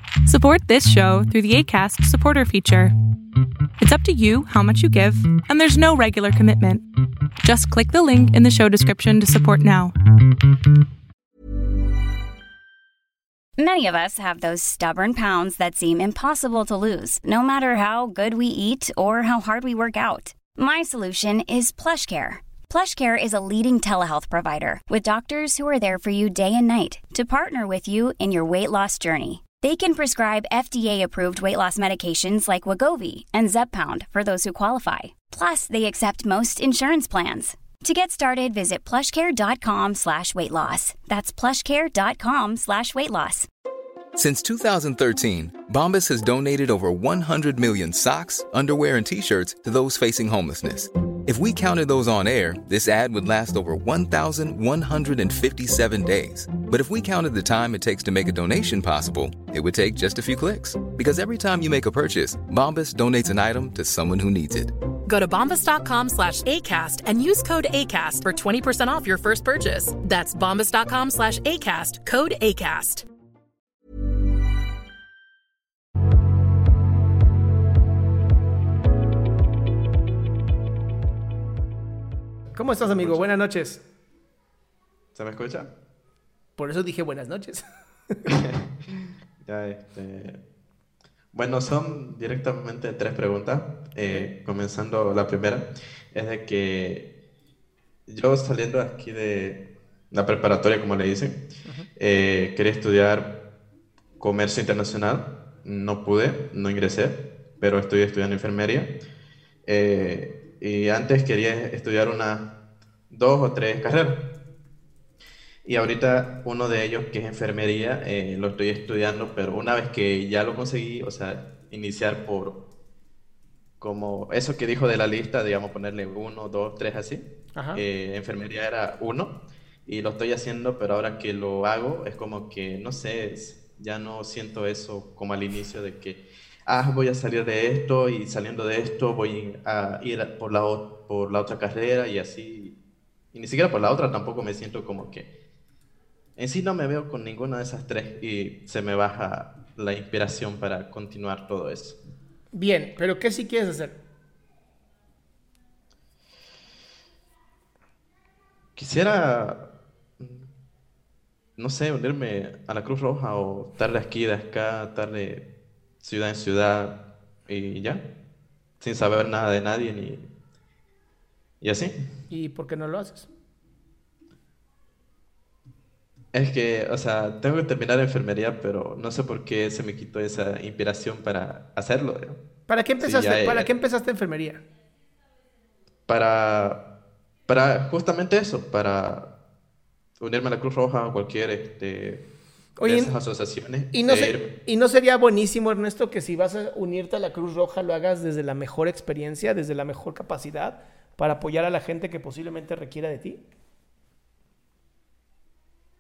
Support this show through the ACAST supporter feature. It's up to you how much you give, and there's no regular commitment. Just click the link in the show description to support now. Many of us have those stubborn pounds that seem impossible to lose, no matter how good we eat or how hard we work out. My solution is PlushCare. PlushCare is a leading telehealth provider with doctors who are there for you day and night to partner with you in your weight loss journey. They can prescribe FDA-approved weight loss medications like Wagovi and Zepbound for those who qualify. Plus, they accept most insurance plans. To get started, visit plushcare.com slash weight loss. That's plushcare.com slash weight loss. Since 2013, Bombas has donated over 100 million socks, underwear, and T-shirts to those facing homelessness. If we counted those on air, this ad would last over 1,157 days. But if we counted the time it takes to make a donation possible, it would take just a few clicks. Because every time you make a purchase, Bombas donates an item to someone who needs it. Go to bombas.com slash ACAST and use code ACAST for 20% off your first purchase. That's bombas.com slash ACAST, code ACAST. ¿Cómo estás, amigo? Buenas noches. ¿Se me escucha? Por eso dije buenas noches. ya, este... Bueno, son directamente tres preguntas. Eh, comenzando la primera, es de que yo saliendo aquí de la preparatoria, como le dicen, eh, quería estudiar comercio internacional. No pude, no ingresé, pero estoy estudiando enfermería. Eh, y antes quería estudiar unas dos o tres carreras. Y ahorita uno de ellos, que es enfermería, eh, lo estoy estudiando, pero una vez que ya lo conseguí, o sea, iniciar por como eso que dijo de la lista, digamos, ponerle uno, dos, tres, así. Eh, enfermería era uno, y lo estoy haciendo, pero ahora que lo hago, es como que, no sé, ya no siento eso como al inicio de que ah, voy a salir de esto y saliendo de esto voy a ir por la, por la otra carrera y así. Y ni siquiera por la otra tampoco me siento como que... En sí no me veo con ninguna de esas tres y se me baja la inspiración para continuar todo eso. Bien, pero ¿qué sí quieres hacer? Quisiera, no sé, unirme a la Cruz Roja o darle aquí, de acá, darle ciudad en ciudad y ya, sin saber nada de nadie ni... Y así. ¿Y por qué no lo haces? Es que, o sea, tengo que terminar enfermería, pero no sé por qué se me quitó esa inspiración para hacerlo. ¿Para qué empezaste, ¿para qué empezaste enfermería? Para, para justamente eso, para unirme a la Cruz Roja o cualquier este, Oye, esas asociaciones. Y no, y no sería buenísimo, Ernesto, que si vas a unirte a la Cruz Roja lo hagas desde la mejor experiencia, desde la mejor capacidad, para apoyar a la gente que posiblemente requiera de ti.